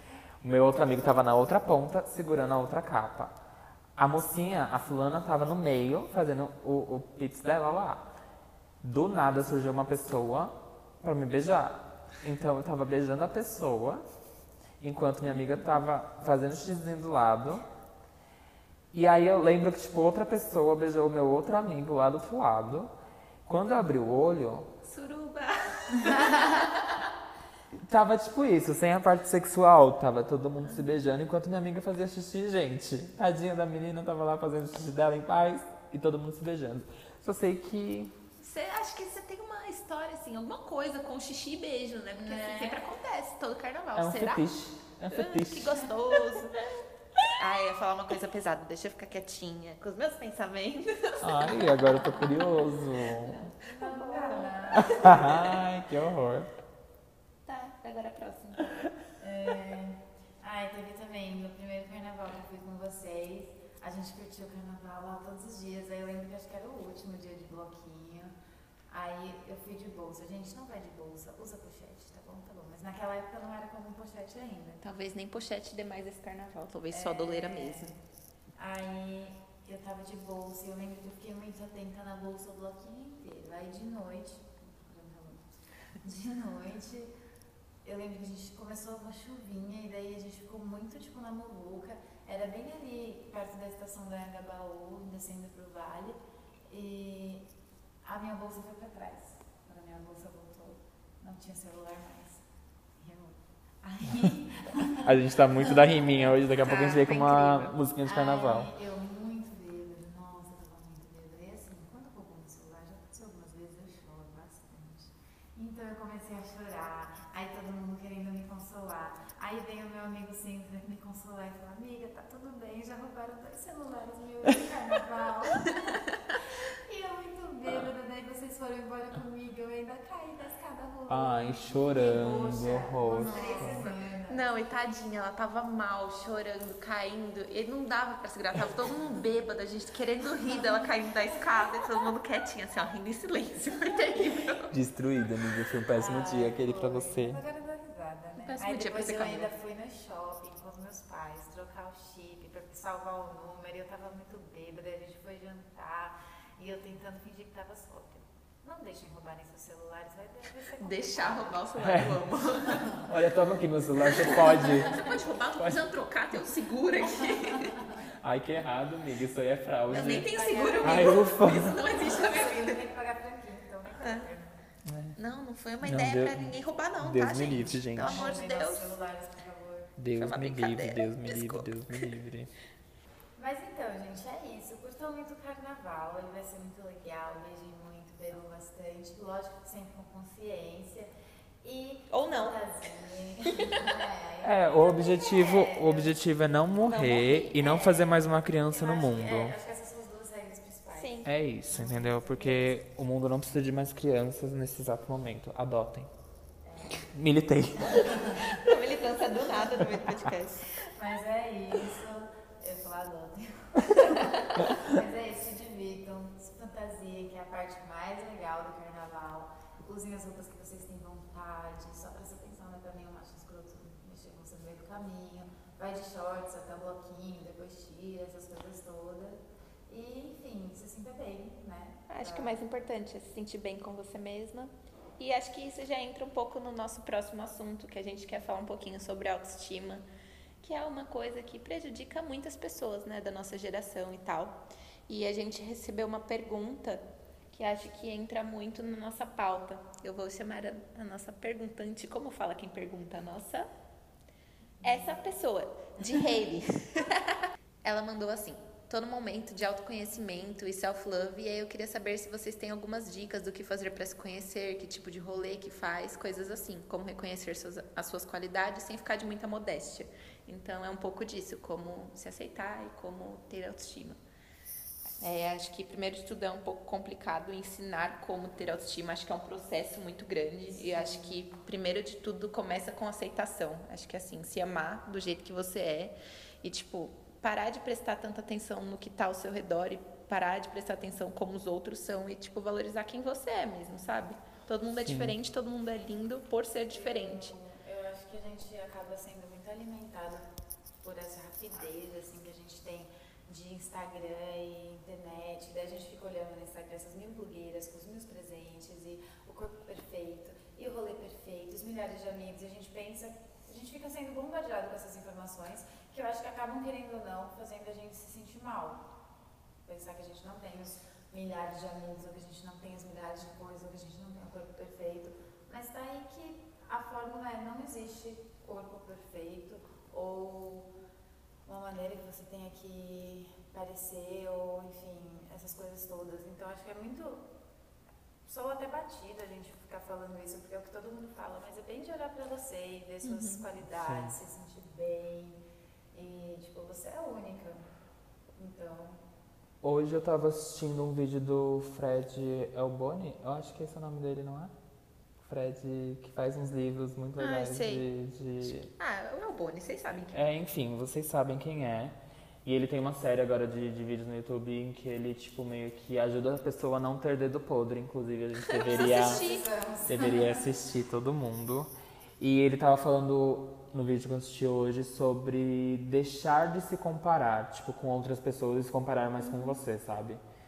O meu outro amigo tava na outra ponta segurando a outra capa. A mocinha, a fulana, tava no meio fazendo o, o pips dela lá. Do nada surgiu uma pessoa pra me beijar. Então eu tava beijando a pessoa enquanto minha amiga tava fazendo xizinho do lado. E aí eu lembro que, tipo, outra pessoa beijou o meu outro amigo lá do outro lado. Quando eu abri o olho, Suruba. tava tipo isso, sem a parte sexual. Tava todo mundo se beijando enquanto minha amiga fazia xixi, gente. Tadinha da menina, tava lá fazendo xixi dela em paz e todo mundo se beijando. Só sei que. Você acha que você tem uma história, assim, alguma coisa com xixi e beijo, né? Porque assim, sempre acontece, todo carnaval. É um Será? fetiche. É um Ah, Que fetiche. gostoso. Ai, eu ia falar uma coisa pesada, deixa eu ficar quietinha com os meus pensamentos. Ai, agora eu tô curioso. Tá Ai, que horror. Tá, agora a próxima. É... Ai, teve também, no primeiro carnaval que eu fui com vocês, a gente curtiu o carnaval lá todos os dias. Aí eu lembro que acho que era o último dia de bloquinho. Aí eu fui de bolsa. Gente, não vai de bolsa, usa pochete, tá bom? Tá bom. Mas naquela época não era comum pochete ainda. Talvez nem pochete dê mais esse carnaval, talvez É. só doleira mesmo. Aí eu tava de bolsa e eu lembro que eu fiquei muito atenta na bolsa o bloquinho inteiro. Aí de noite, de noite, eu lembro que a gente começou uma chuvinha e daí a gente ficou muito tipo na muvuca. Era bem ali perto da estação da Angabaú, descendo pro vale. E a minha bolsa foi pra trás. Quando a minha bolsa voltou, não tinha celular mais. E eu- Aí. A gente tá muito da riminha hoje, daqui a Tá, pouco a gente vem com tá uma incrível. musiquinha de carnaval. Ai, Ah, eu muito bêbada. Nossa, eu tava muito bêbada. E assim, quando eu compro no celular, já aconteceu algumas vezes, eu choro bastante. Então eu comecei a chorar. Aí todo mundo querendo me consolar. Aí veio meu amigo sempre me consolar e falar: Amiga, tá tudo bem, já roubaram dois celulares meus no carnaval. e eu muito bêbada. Daí vocês foram embora comigo. Eu ainda caí da escada rolando. Ai, chorando, rosto. Não, e tadinha, ela tava mal, chorando, caindo. E não dava pra segurar, tava todo mundo bêbado, a gente querendo rir dela caindo da escada e todo mundo quietinho, assim, ó, rindo em silêncio. Foi terrível. Destruída, amiga. Foi um péssimo dia aquele pra você. Agora dá risada, né? Péssimo Aí dia pra depois ser eu cabelo. ainda fui no shopping com os meus pais, trocar o chip, pra salvar o número, e eu tava muito bêbada, a gente foi jantar, e eu tentando fingir que tava sóbria. Não deixem roubarem seus celulares, vai deve ser complicado. Deixar roubar o celular, eu amo. Olha, toma aqui meu celular, você pode. Você pode roubar, não precisa trocar, tem um seguro aqui. Ai, que errado, amiga, isso aí é fraude. Ah, Eu nem tenho seguro, Ai, amigo. ufa. Isso não existe na minha vida. Tem que pagar franquia, então. né? Não, não foi uma Não, ideia Deus- pra ninguém roubar, não, Deus tá, me gente? livre, gente. Pelo amor de Arrumem nossos Deus. celulares, por favor. Foi Deus uma me livre, brincadeira, Deus me livre, desculpa. Deus me livre. Mas então, gente, é isso. Curtam muito o carnaval, ele vai ser muito legal. Beijem muito, bebam bastante. Lógico que sempre com consciência. E. Ou não. fantasia. É, o objetivo, o objetivo é não morrer e não fazer mais uma criança no Eu acho que- mundo. é, acho que essas são as duas regras principais. Sim. É isso, entendeu? Porque o mundo não precisa de mais crianças nesse exato momento. Adotem. Militei. A militância do nada no meio do podcast. Mas é isso. Eu ia falar adotem. Mas é isso, se divirtam, se fantasiem, que é a parte mais legal do carnaval. Usem as roupas que vocês têm vontade, só presta atenção, né? Pra nenhum macho escroto mexer com você no meio do caminho. Vai de shorts até o bloquinho, depois tira, essas coisas todas. E, enfim, se sinta bem, né? Acho Pra- que o mais importante é se sentir bem com você mesma. E acho que isso já entra um pouco no nosso próximo assunto, que a gente quer falar um pouquinho sobre autoestima, que é uma coisa que prejudica muitas pessoas, né, da nossa geração e tal. E a gente recebeu uma pergunta que acho que entra muito na nossa pauta. Eu vou chamar a, a nossa perguntante, como fala quem pergunta? A nossa. Essa pessoa, de Hailey. Ela mandou assim: tô no momento de autoconhecimento e self-love, e aí eu queria saber se vocês têm algumas dicas do que fazer pra se conhecer, que tipo de rolê que faz, coisas assim, como reconhecer suas, as suas qualidades sem ficar de muita modéstia. Então é um pouco disso, como se aceitar e como ter autoestima. É, acho que primeiro de tudo é um pouco complicado ensinar como ter autoestima, acho que é um processo muito grande e acho que primeiro de tudo começa com aceitação. Acho que assim, se amar do jeito que você é e tipo, parar de prestar tanta atenção no que tá ao seu redor e parar de prestar atenção como os outros são e tipo valorizar quem você é mesmo, sabe? Todo mundo é diferente, todo mundo é lindo por ser diferente. Eu acho que a gente acaba sendo muito alimentado por essa rapidez assim que a gente tem de Instagram e internet. Daí a gente fica olhando no Instagram essas mil blogueiras com os meus presentes e o corpo perfeito e o rolê perfeito, os milhares de amigos. E a gente pensa, a gente fica sendo bombardeado com essas informações que eu acho que acabam querendo ou não fazendo a gente se sentir mal. Pensar que a gente não tem os milhares de amigos, ou que a gente não tem as milhares de coisas, ou que a gente não tem o corpo perfeito. Mas tá aí que a fórmula é não existe corpo perfeito ou uma maneira que você tenha que parecer ou enfim, essas coisas todas. Então acho que é muito sou até batida a gente ficar falando isso, porque é o que todo mundo fala, mas é bem de olhar pra você e ver suas qualidades, se sentir bem e tipo, você é única. Então, Hoje eu tava assistindo um vídeo do Fred Elboni, eu acho que esse é o nome dele, não é? Fred que faz uns livros muito Ah, legais sei. de- de... Ah, o Alboni, vocês sabem que É, enfim, vocês sabem quem é. E ele tem uma série agora de, de vídeos no YouTube em que ele, tipo, meio que ajuda a pessoa a não ter dedo podre. Inclusive, é a gente deveria, deveria assistir todo mundo. E ele tava falando no vídeo que eu assisti hoje sobre deixar de se comparar, tipo, com outras pessoas e se comparar mais com você, sabe?